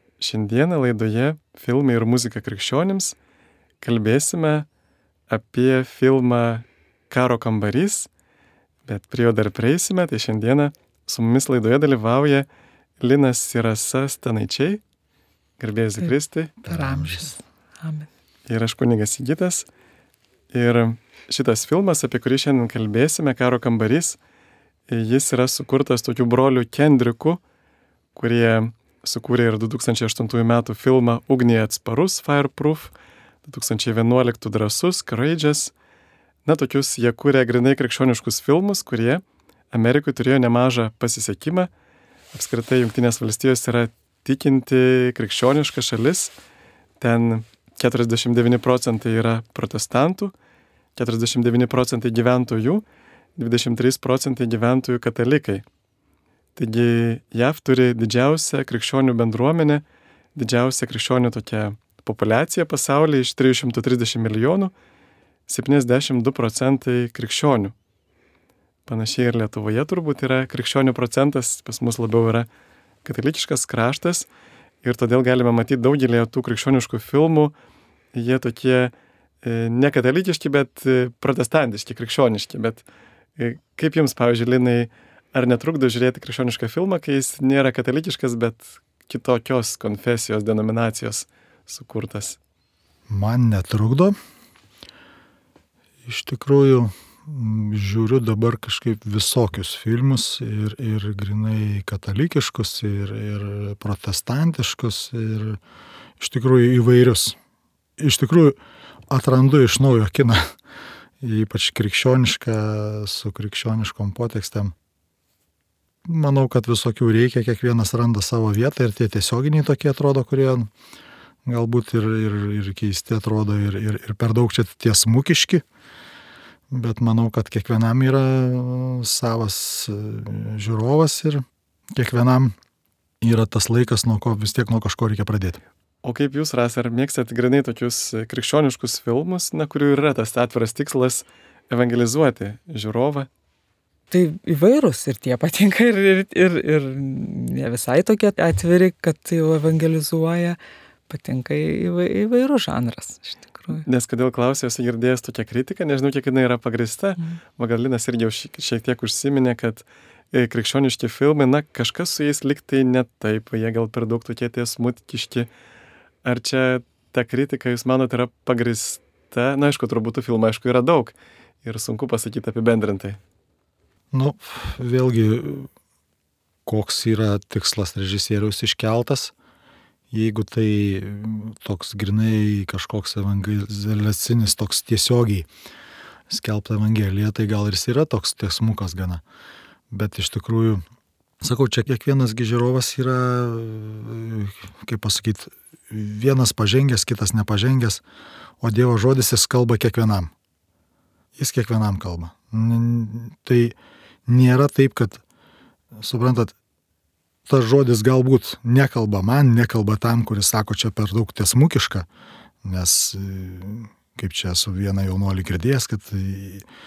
šiandieną laidoje Filmai ir muzika krikščionims kalbėsime apie filmą Karo kambarys, bet prie jo dar prieisime, tai šiandieną su mumis laidoje dalyvauja Linas Sirasa Stanaičiai, Garbėjus Kristui. Per amžius. Amen. Ir aš kunigas Įgytas. Ir šitas filmas, apie kurį šiandien kalbėsime, Karo kambarys, Jis yra sukurtas tokių brolių Kendrikų, kurie sukūrė ir 2008 metų filmą Ugnie atsparus, Fireproof, 2011 Drasus, Courageous. Na, tokius jie kūrė grinai krikščioniškus filmus, kurie Amerikoje turėjo nemažą pasisekimą. Apskritai, Junktinės valstijos yra tikinti krikščioniška šalis. Ten 49 procentai yra protestantų, 49 procentai gyventojų 23 procentai gyventojų katalikai. Taigi JAV turi didžiausią krikščionių bendruomenę, didžiausią krikščionių tokią populiaciją pasaulyje iš 330 milijonų, 72 procentai krikščionių. Panašiai ir Lietuvoje turbūt yra krikščionių procentas, pas mus labiau yra katalikiškas kraštas ir todėl galime matyti daugelį tų krikščioniškų filmų, jie tokie e, ne katalikiški, bet e, protestantiški, krikščioniški, bet kaip jums, pavyzdžiui, Linai, ar netrukdo žiūrėti krikščionišką filmą, kai jis nėra katalikiškas, bet kitokios konfesijos, denominacijos sukurtas? Man netrukdo. Iš tikrųjų, žiūriu dabar kažkaip visokius filmus ir, ir grinai katalikiškus, ir, ir protestantiškus, ir iš tikrųjų įvairius. Iš tikrųjų, atrandu iš naujo kiną ypač krikščionišką, su krikščioniškom potekstėm. Manau, kad visokių reikia, kiekvienas randa savo vietą ir tie tiesioginiai tokie atrodo, kurie galbūt ir, ir, ir keisti atrodo ir, ir, ir per daug čia tiesmukiški, bet manau, kad kiekvienam yra savas e, žiūrovas ir kiekvienam yra tas laikas, nuo ko vis tiek nuo kažko reikia pradėti. O kaip jūs, Ras, ar mėgstat grinai tokius krikščioniškus filmus, na, kurių yra tas atviras tikslas evangelizuoti žiūrovą? Tai įvairūs ir tie patinka ir, ir, ir, ir ne visai tokie atviri, kad jau evangelizuoja, patinka įvairūs žanras. Nes kodėl klausė, esu girdėjęs tokią kritiką, nežinau, kiek jinai yra pagrista. Mm. Magalinas irgi jau šiek tiek užsiminė, kad e, krikščioniški filmai, na, kažkas su jais liktai ne taip, jie gal per daug tokie tiesmutiški. Ar čia ta kritika, jūs manote, yra pagrista? Na, aišku, turbūt tų filmų, aišku, yra daug ir sunku pasakyti apibendrintai. Nu, vėlgi, koks yra tikslas režisieriaus iškeltas, jeigu tai toks grinai kažkoks evangeliacinis, toks tiesiogiai skelbta evangelija, tai gal ir jis yra toks tiesmukas gana. Bet iš tikrųjų, sakau, čia kiekvienas žiūrovas yra, kaip pasakyti, vienas pažengęs, kitas nepažengęs, o Dievo žodis jis kalba kiekvienam. Jis kiekvienam kalba. Tai nėra taip, kad, suprantat, tas žodis galbūt nekalba man, nekalba tam, kuris sako čia per daug tiesmukiška, nes kaip čia su viena jaunuolį girdėjęs, kad